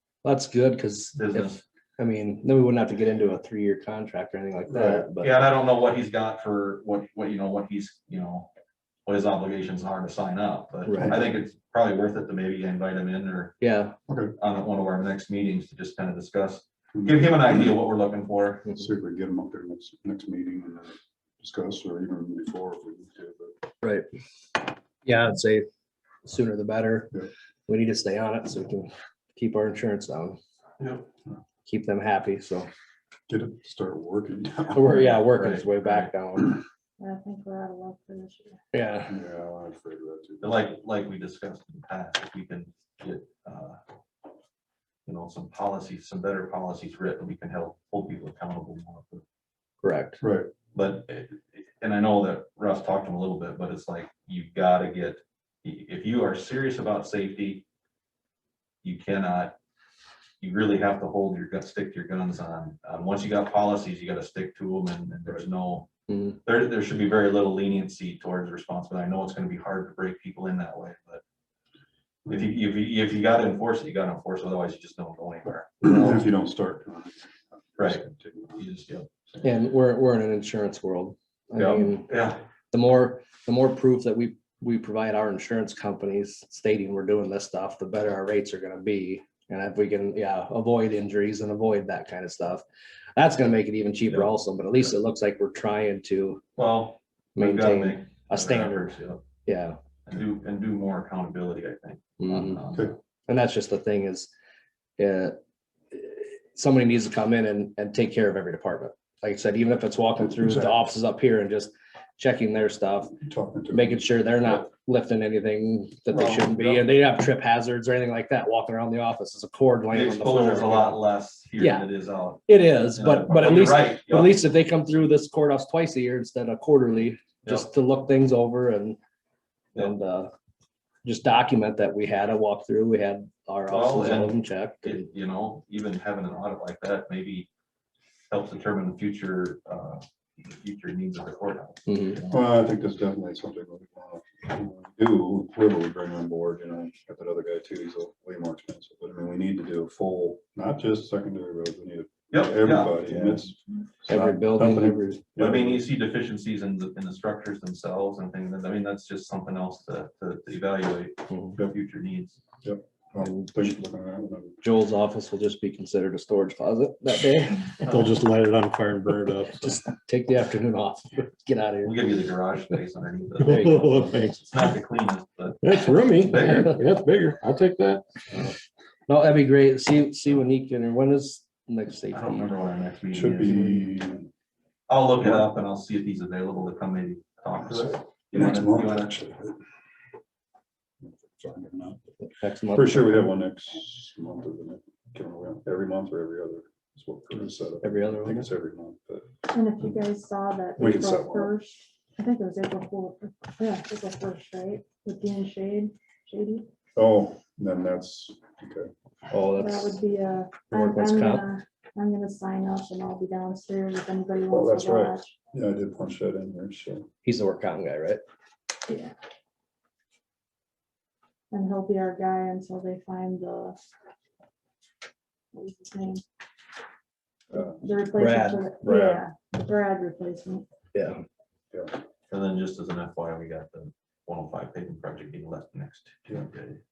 That's good, cause business. if, I mean, then we wouldn't have to get into a three-year contract or anything like that, but. Yeah, and I don't know what he's got for, what, what, you know, what he's, you know, what his obligations are to sign up, but Right. I think it's probably worth it to maybe invite him in or Yeah, on one of our next meetings to just kind of discuss, give him an idea what we're looking for. See if we can get them up there next, next meeting and uh, discuss or even before if we need to, but right. Yeah, I'd say sooner the better. Yeah. We need to stay on it so we can keep our insurance down. Yeah. Keep them happy, so, get it, to start working. so we're, yeah, working its Right, way back down, I think we're out of luck for this year. yeah. Yeah, I'm afraid of that too. But Like, like we discussed in the past, if we can get, uh, you know, some policies, some better policies written, we can help hold people accountable more for Correct, Right, But, it- it- and I know that Russ talked to him a little bit, but it's like, you've gotta get, i- if you are serious about safety, you cannot, you really have to hold your, gun- stick to your guns on, on, once you got policies, you gotta stick to them, and, and there's no, Mhm. there, there should be very little leniency towards responsibility, I know it's gonna be hard to break people in that way, but if you, if you, if you gotta enforce it, you gotta enforce, it, otherwise you just don't go anywhere. if you don't start. uh, just Right. continue on. You just, yeah, and we're, we're in an insurance world. I Yeah. mean, yeah, the more, the more proof that we, we provide our insurance companies stating we're doing this stuff, the better our rates are gonna be. And if we can, yeah, avoid injuries and avoid that kind of stuff, that's gonna make it even cheaper Yeah. also, but at least it looks like we're trying to well, we've gotta make. maintain a standard, Yeah. yeah. and do, and do more accountability, I think. Um, on- Mhm. on Good. And that's just the thing is, uh, somebody needs to come in and, and take care of every department. Like I said, even if it's walking through the Exactly. offices up here and just checking their stuff, Talking to. making sure they're not lifting anything that they Well, shouldn't be, yeah. and they have trip hazards or anything like that walking around the office, there's a cord The laying on the exposure is a lot floor. less here Yeah. than it is out. It is, but, but at you're least, but right, at yeah, least if they come through this courthouse twice a year instead of quarterly, Yeah. just to look things over and, Yeah. and, uh, just document that we had a walkthrough, we had our Well, offices, all and of them checked. and- it- You know, even having an audit like that maybe helps determine the future, uh, the future needs of the courthouse. Mhm. you know? Well, I think that's definitely something we want to do, whoever we bring on board, you know, got that other guy too, he's a way more expensive, but I mean, we need to do a full, not just secondary roads, we need Yep, yeah. everybody, and it's. it's Every not building, company- every, But I mean, you see deficiencies in the, in the structures themselves and things, and I mean, that's just something else to, to to evaluate Mhm. the future needs. Um, we should look at that one. Joel's office will just be considered a storage closet that day, They'll just light it on fire and burn it up. just take the afternoon off, get out of here. We'll give you the garage space underneath. There it. you go. Thanks. It's not the cleanest, but That's roomy. Bigger. That's bigger. I'll take that. No, that'd be great. See, see when he can, or when is next state? I don't remember what our next meeting is. Should be I'll look it up and I'll see if he's available to come maybe talk to us. You next wanna- you month, wanna- actually. Sorry, I'm not- Next month. Pretty sure we have one next month, isn't it? Can't remember, every month or every other, is what we're gonna set up. Every other I think one. it's every month, but. And if you guys saw that We can set April one first, I think it was April fourth, yeah, April first, right? With Dean Shade, Shady, Oh, then that's, okay. Oh, that that's, would be a. Or I'm what's I'm uh, called- gonna, I'm gonna sign up and I'll be downstairs if anybody Oh, wants that's to right. watch. Yeah, I did punch that in there, so. he's the work counting guy, right? Yeah. And he'll be our guy until they find the. What was his name? uh, The replacement. for the- Brad. Yeah, the Brad replacement. Yeah. And then just as an FYI, we got the one oh five paving project being left next Yeah. Tuesday.